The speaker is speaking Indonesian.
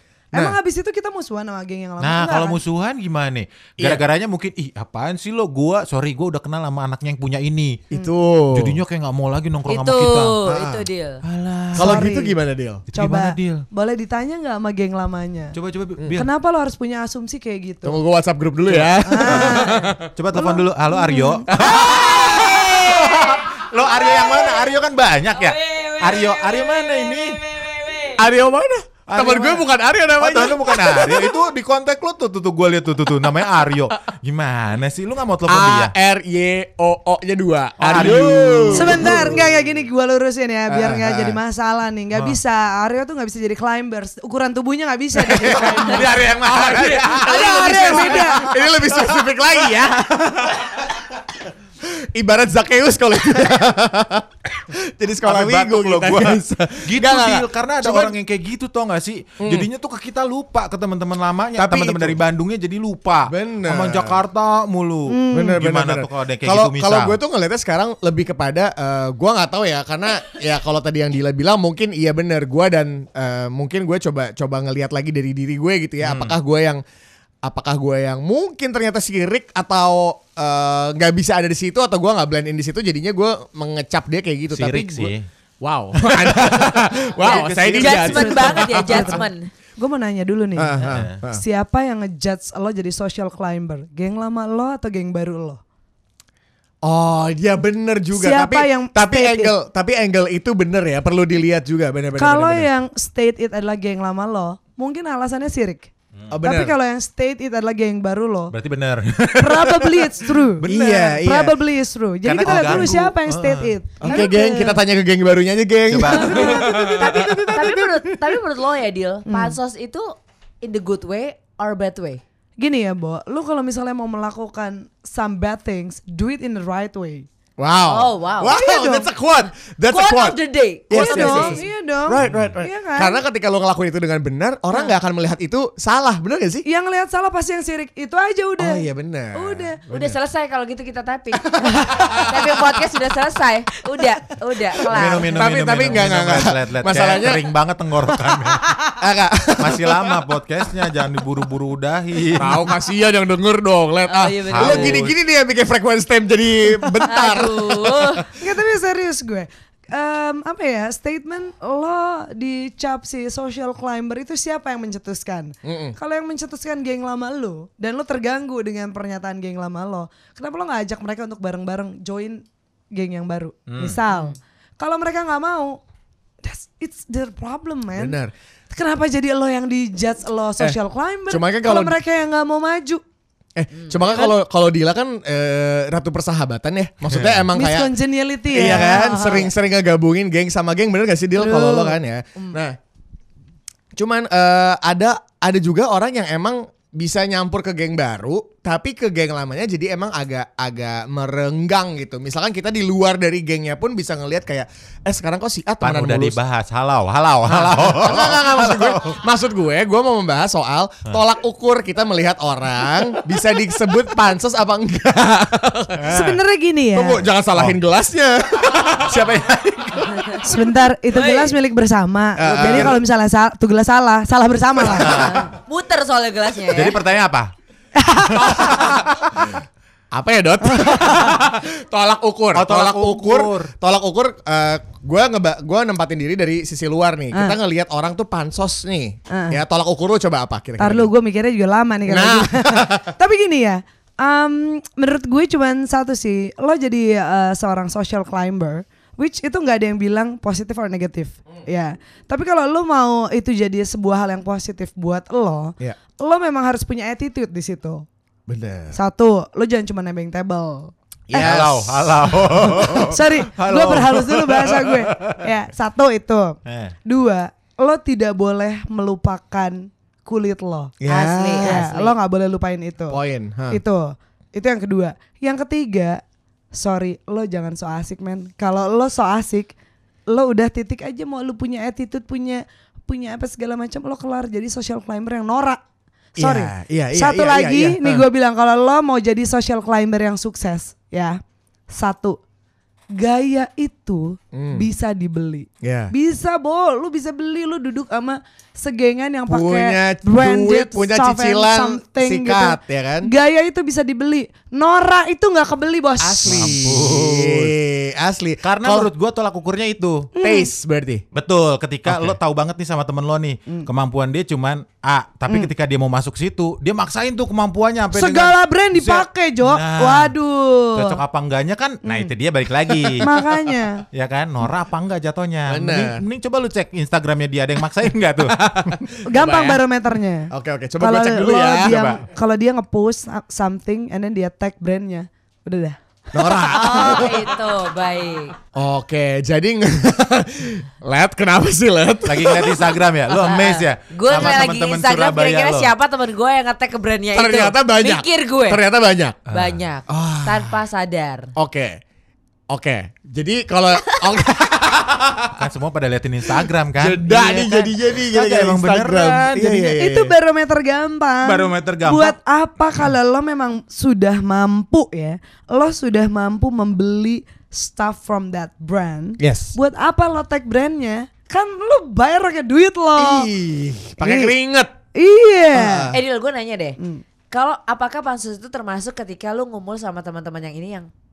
Nah. emang habis itu kita musuhan sama geng yang lama Nah Nggak kalau kan? musuhan gimana? Iya. Gara-garanya mungkin ih apaan sih lo? Gua sorry gue udah kenal sama anaknya yang punya ini. Itu Jadinya kayak nggak mau lagi nongkrong itu, sama kita. itu deal. Alah. Kalau Sorry. gitu gimana Dil? Itu Coba gimana deal? boleh ditanya nggak sama geng lamanya? Coba coba Bil. Kenapa lo harus punya asumsi kayak gitu? Tunggu gue whatsapp grup dulu ya Coba telepon dulu. Halo Aryo. lo Aryo yang mana? Aryo kan banyak ya. Aryo Aryo mana ini? Aryo mana? Temen Aryo gue mana? bukan Aryo Oh, namanya tahu lu bukan Aryo. Itu di kontak lo tuh tuh, tuh gue lihat tuh tuh tuh namanya Aryo. Gimana sih lu nggak mau telepon dia? A-R-Y-O-O nya dua Oh, Aryo. Sebentar, nggak nggak gini gua lurusin ya, biar Ah, nggak ah, jadi ah. masalah nih. Nggak bisa, Aryo tuh nggak bisa jadi climber. Ukuran tubuhnya nggak bisa. dia jadi climber. Jadi Aryo yang Oh, mana? Ada Aryo yang beda. Ini lebih spesifik lagi ya. Ibarat Zakeus kalau tidak. Jadi sekolah Sampai minggu batuk loh kita, gua. guys. Gitu Nggak, nggak, Bil, nggak. karena ada Cuman- Hmm. orang yang kayak gitu tau gak sih? Jadinya tuh ke kita lupa ke teman-teman lamanya, Tapi teman-teman itu- dari Bandungnya jadi lupa. Bener. Hmm. Sama Jakarta mulu. Bener, Gimana bener, tuh kalau ada bener. yang kayak Kalau gitu misal? kalau gue tuh ngeliatnya sekarang lebih kepada eh, gue nggak tahu ya karena ya kalau tadi yang Dila bilang mungkin iya bener gue dan eh, mungkin gue coba coba ngelihat lagi dari diri gue gitu ya Hmm. apakah gue yang apakah gue yang mungkin ternyata sirik atau eh, nggak bisa ada di situ atau gue nggak blend in di situ jadinya gue mengecap dia kayak gitu tapi Sirik gua- sih. Wow. wow, saya di Judgment banget ya, judgment. Gua mau nanya dulu nih, Iya. Ah, ah, ah. siapa yang ngejudge lo jadi social climber? Geng lama lo atau geng baru lo? Oh, dia bener juga. Siapa tapi yang tapi pede? angle tapi angle itu bener ya, perlu dilihat juga bener-bener. Kalau bener-bener. yang state it adalah geng lama lo, mungkin alasannya sirik. Oh, Tapi bener. kalau yang state it adalah geng baru loh. Berarti bener. Probably it's true. Bener. Iya, iya. Probably it's true. Jadi Karena kita lihat dulu terganggu. siapa yang state it. Oke geng, kita tanya ke geng barunya aja geng. Coba. tapi tapi menurut tapi menurut lo ya Dil, Hmm. pansos itu in the good way or bad way? Gini ya, Bo. Lu kalau misalnya mau melakukan some bad things, do it in the right way. Wow. Oh, wow. Wow, Iya dong. that's a quote. That's a Quote quote. of the day. Yes, yes, iya yes, dong, yes. iya dong. Right, right, right. Iya kan? Nah. Karena ketika lo ngelakuin itu dengan benar, orang nggak akan melihat itu salah, benar gak sih? Yang lihat salah pasti yang sirik. Itu aja udah. Oh iya benar. Udah. Udah selesai kalau gitu kita tapping. tapping podcast sudah selesai. Udah, udah kelar. Minum, minum, Tapi- minum, tapi minum, enggak, minum, enggak, enggak. let, let, let. Masalahnya- Kayak kering banget tenggorokan. men. Ah, Kak. Masih lama podcastnya, jangan diburu-buru udahi. Tahu kasihan yang denger dong, lihat Oh, ah. iya, benar. lo gini-gini nih yang bikin frekuensi time jadi bentar. Aduh. Nggak, tapi serius gue. Em, apa ya statement lo dicap si social climber itu siapa yang mencetuskan? Kalau yang mencetuskan geng lama lo dan lo terganggu dengan pernyataan geng lama lo, kenapa lo nggak ajak mereka untuk bareng-bareng join geng yang baru? Hmm. Misal, kalau mereka nggak mau, that's it's their problem man. Benar. Kenapa jadi lo yang dijudge lo social climber? cuman kan kalau kalau- mereka yang nggak mau maju, Eh, cuma kan kalau kalau Dila kan eh, ratu persahabatan ya. Maksudnya emang Miss kayak congeniality ya. Iya kan, sering-sering ngegabungin geng sama geng bener gak sih Dil kalau lo kan ya. Nah, cuman eh, ada ada juga orang yang emang bisa nyampur ke geng baru, tapi ke geng lamanya jadi emang agak agak merenggang gitu. Misalkan kita di luar dari gengnya pun bisa ngelihat kayak, eh sekarang kok si A Pan temenan Kan udah mulu dibahas. Halau, halau, halau. Enggak, enggak, enggak, maksud gue. Maksud gue, gue mau membahas soal tolak ukur kita melihat orang bisa disebut pansos apa enggak. Sebenarnya gini ya. Tunggu, jangan salahin gelasnya. Siapa yang Sebentar, itu gelas milik bersama. Jadi kalau misalnya sa- tuh gelas salah, salah bersama lah. Muter soalnya gelasnya ya. Jadi pertanyaan apa? apa ya, Dot? tolak ukur. Oh, tolak ukur. Tolak ukur eh, gue ngeba gue nempatin diri dari sisi luar nih. Kita ngelihat orang tuh pansos nih. Eh. Ya, tolak ukur lu coba apa kira-kira? gitu. Ntar lu gue mikirnya juga lama nih kalau Nah. gitu. Tapi gini ya, em, menurut gue cuman satu sih, lo jadi eh, seorang social climber, which itu nggak ada yang bilang positif or negatif, ya. Tapi kalau lo mau itu jadi sebuah hal yang positif buat lo, Iya. lo memang harus punya attitude di situ. Bener. Satu, lo jangan cuma nebeng table. Yes. Halau, halau. Sorry, gue perhalus dulu bahasa gue. Ya, satu itu. Eh. Dua, lo tidak boleh melupakan kulit lo. Ya. Asli, Ya, asli. lo nggak boleh lupain itu. Poin. ha. Itu, itu yang kedua. Yang ketiga, sorry, lo jangan so asik men. Kalau lo so asik, lo udah titik aja mau lo punya attitude, punya punya apa segala macam, lo kelar jadi social climber yang norak. Sorry. Iya, iya, iya, Satu iya, lagi, iya. nih Ha. gue bilang kalau lo mau jadi social climber yang sukses, ya satu gaya itu Hmm. bisa dibeli. Iya. Bisa, Bo. Lu bisa beli, lu duduk sama segengan yang Punya pakai duit, branded punya stuff and cicilan, something sikat, gitu. ya kan? Gaya itu bisa dibeli. Nora itu nggak kebeli, Bos. Asli. Asli. Karena Kalau- menurut gua tolak ukurnya itu. taste berarti. Betul, ketika Oke. lo tahu banget nih sama temen lo nih, Hmm. kemampuan dia cuman A, tapi ketika dia mau masuk situ, dia maksain tuh kemampuannya sampai Segala dengan brand Z. dipakai, Jo. Nah, Waduh. Cocok apa enggaknya kan? Nah, Hmm. itu dia balik lagi. Makanya. ya kan, Nora apa enggak jatohnya Bener. Mending, mending coba lu cek Instagramnya dia ada yang maksain enggak tuh? Coba Gampang ya. barometernya. Oke oke, coba Kalau gue cek dulu lo ya. dia- Coba. Kalau dia nge-post something and then dia tag brandnya. Udah dah. Nora. Oh, itu baik. Oke, jadi nge- Let kenapa sih Let? lagi ngeliat Instagram ya, lu Ah, amazed ya. Gue sama ngeliat lagi temen-temen Instagram Surabaya kira-kira lo. siapa temen gue yang ngetek ke brandnya Eh, itu. Ternyata banyak. Ah. Mikir gue. Ternyata banyak. banyak. Tanpa sadar. Oke. Oke. Jadi kalau Oh, oke Kan semua pada liatin Instagram kan. jeda nih kan? jadi jadi Kagak, emang beneran. Iya iya iya. itu barometer gampang. Barometer gampang. Buat apa kalau lo memang sudah mampu ya, lo sudah mampu membeli stuff from that brand. Yes. Buat apa lo tag brandnya? Kan lo bayar pakai duit lo. Ih, pakai Ih. keringet. Iya. Iya. Hmm. Ah. Eh Dil, gue nanya deh. Kalau apakah pansus itu termasuk ketika lu ngumpul sama teman-teman yang ini yang